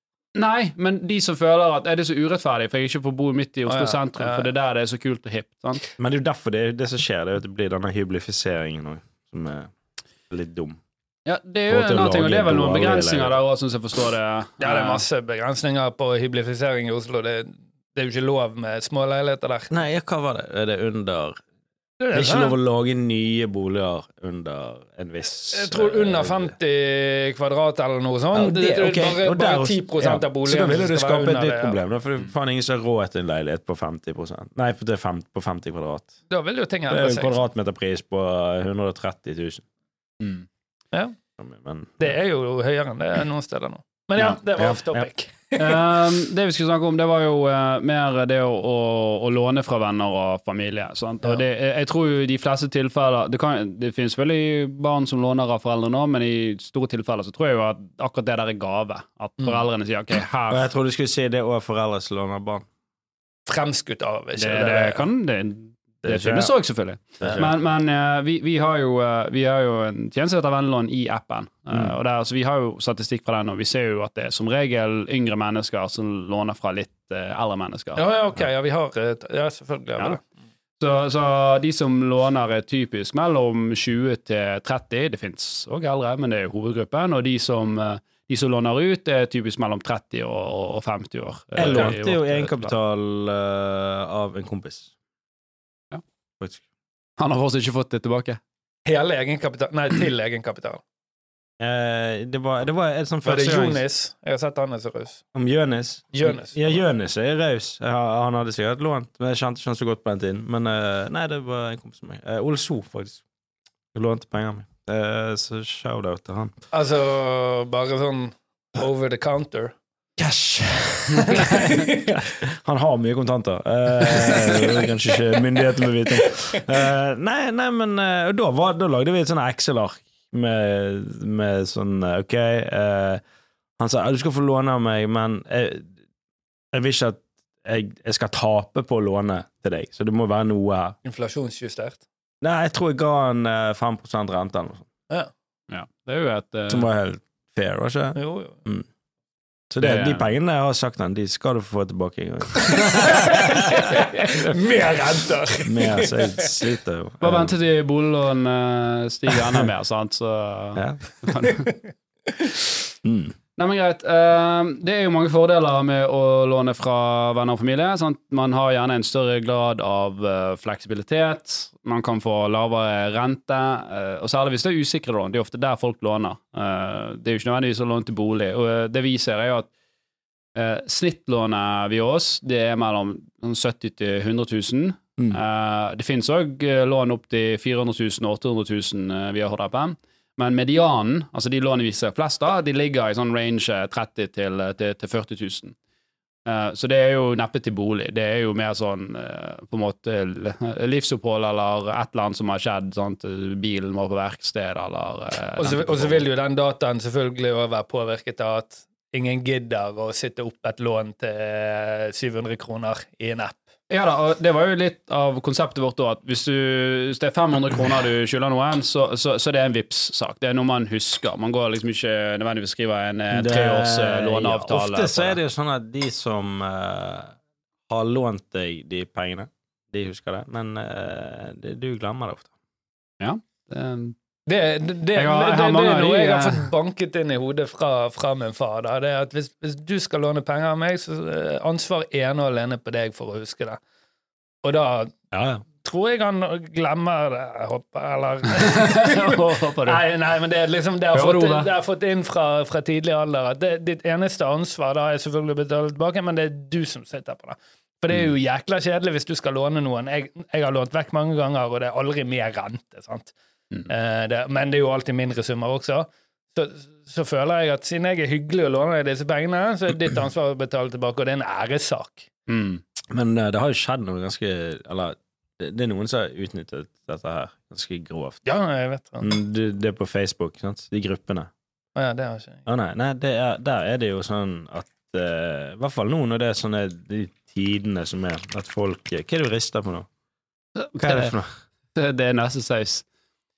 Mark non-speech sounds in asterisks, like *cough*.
Nei, men de som føler at er det så urettferdig, for jeg ikke får bo midt i Oslo Å, ja. sentrum, Ja, ja. for det er der det er så kult og hipt. sant? Men det er jo derfor det, det som skjer, det er jo at det blir denne hyblifiseringen òg, som er litt dum. Ja, Det er jo Og til en å annen ting, og det er vel lage noen bolig, begrensninger eller- der òg, syns jeg forstår det. Ja, det er masse begrensninger på hyblifisering i Oslo. Det, det er jo ikke lov med små leiligheter der. Nei, ja, hva var det? Er det under Det er ikke lov å lage nye boliger under en viss Jeg tror under 50 kvadrat eller noe Ja, sånt. det- Det, ok, bare, og der bare også- 10 ja. av boligene Så da ville som du skal være skape et under nytt det, ja. problem. Da, for det er faen ingen som har råd til en leilighet på 50 Nei, på, til fem, på 50 kvadrat. Da vil jo ting Det er endre jo en seg. kvadratmeterpris på 130 000. Mm. Men, Det er jo høyere enn det er noen steder nå. Men Ja, ja, det ja, var off topic. Ehm, det vi skulle snakke om, det var jo eh, mer det å, å, å låne fra venner og familie. Sant? Og det, eh, jeg tror jo i de fleste tilfeller Det, kan, det finnes selvfølgelig barn som låner av foreldrene òg, men i store tilfeller så tror jeg jo at akkurat det der er gave. At Mm. foreldrene sier ok, og her jeg tror du skulle si det òg foreldre som låner barn. Fremskutt av, Det, ikke det, kan, det, det skjer. finnes òg, selvfølgelig. Det skjer. Men, men eh, vi, vi, har jo, eh, vi har jo en tjeneste etter vennelån i appen. Eh, Mm. og der, så vi har jo statistikk fra den, og vi ser jo at det er som regel yngre mennesker som låner fra litt eh, eldre mennesker. Ja, ja, ok, ja, vi har et- Ja, selvfølgelig. Ja. Ja. Så, så de som låner, er typisk mellom 20 til 30. Det fins òg eldre, men det er jo hovedgruppen. Og de som, eh, de som låner ut, er typisk mellom 30 og, og- og 50 år. eh, Jeg i lånte jo vårt, eh, egenkapital eh, av en kompis. Ja. Faktisk. Han har fortsatt ikke fått det tilbake. Hele egenkapital Nei, til *clears throat* egenkapital. Eh, det, var, det var et sånt For det er førstegangs- Jonis. Jeg har sett han er så raus. Om Jonis? Jonis. Ja, Jonis er raus. Jeg har- Han hadde sikkert lånt, men jeg kjente ikke han så godt på den tiden. Men eh, nei, det var en kompis av meg. Eh, Ole So, faktisk. Jeg lånte pengene mine. Eh, så shout-out til han. Altså, bare sånn over the *laughs* counter. *laughs* Cash! han har mye kontanter. Eh, det er kanskje ikke myndighetene vil vite om. Eh, nei, nei, men eh, og da, var, da lagde vi et sånn Excel-ark med, med sånn eh, OK eh, Han sa «Ja, du skal få låne av meg, men jeg, jeg vil ikke at jeg, jeg skal tape på å låne til deg, så det må være noe her. Inflasjonsjustert. Nei, jeg tror jeg ga han eh, 5 rente eller noe sånt, Ja, det er jo et eh, som var helt fair, var ikke det? Jo, jo. Så det, Det- de pengene jeg har sagt han, de skal du få tilbake en gang. *laughs* Mer renter! Mer, så jeg sliter jo. Bare vente til boliglån eh, stiger enda mer, *laughs* sant, så Ja. *laughs* kan du Mm. Nei, men greit. Eh, Det er jo mange fordeler med å låne fra venner og familie. Sant? Man har gjerne en større grad av eh, fleksibilitet. Man kan få lavere rente. eh, og særlig hvis det er usikre lån. Det er ofte der folk låner. Eh, det er jo ikke nødvendigvis å låne til bolig. Og eh, det vi ser, er jo at eh, snittlånet vi gir oss, det er mellom sånn 70 til 100 000. Mm. Eh, det finnes òg lån opp til 400 000 og 800 000 eh, via HDFM. Men medianen, altså de lånene vi ser flest av, de ligger i sånn range eh, 30 til, til, til 40 000. Eh, så det er jo neppe til bolig. Det er jo mer sånn eh, på en måte l- livsopphold eller et eller annet som har skjedd. Sant? Bilen må på verksted eller eh, *laughs* Og så- den type og så ting. vil jo den dataen selvfølgelig også være påvirket av at ingen gidder å sitte opp et lån til eh, 700 kroner i en app. Ja da, og det var jo litt av konseptet vårt òg, at hvis, du, hvis det er 500 kroner du skylder noen, så, så, så det er en vips sak Det er noe man husker. Man går liksom ikke nødvendigvis skriver en eh, Det- treårs eh, ja, låneavtale. Ofte så er det jo sånn at de som eh, har lånt deg de pengene, de husker det, men eh, det, du glemmer det ofte. *laughs* Eh, Det, det, det, Jeg har- jeg det, har det, mange av er noe de, jeg har eh, fått banket inn i hodet fra, fra min far. Da. Det er at hvis, hvis du skal låne penger av meg, så er ansvar ene og alene på deg for å huske det. Og da Ja, ja. tror jeg han glemmer det, jeg håper, *laughs* eller *laughs* Håper du. Nei, nei, men det er liksom det jeg har Hører fått, du, Ove? det jeg har fått inn fra, fra tidlig alder at det, ditt eneste ansvar da er selvfølgelig å betale tilbake, men det er du som sitter på det. For det er jo jækla kjedelig hvis du skal låne noen. Jeg, jeg har lånt vekk mange ganger, og det er aldri mer rente. sant? Mm. Eh, det, men det er jo alltid mindre summer også. Så, så føler jeg at siden jeg er hyggelig og låner deg disse pengene, så er ditt ansvar å betale tilbake, og det er en æressak. Mm. Men eh, det har jo skjedd noe ganske Eller det, det er noen som har utnyttet dette her ganske grovt. Ja, jeg vet det. Mm, Det, det er på Facebook, sant? de gruppene. Å Ja, det har ikke jeg. Å nei, nei det er, der er det jo sånn at eh, I hvert fall nå når det er sånne de tidene som er, at folk eh, Hva er det du rister på nå? Hva er det for noe? Det, det er nesesaus.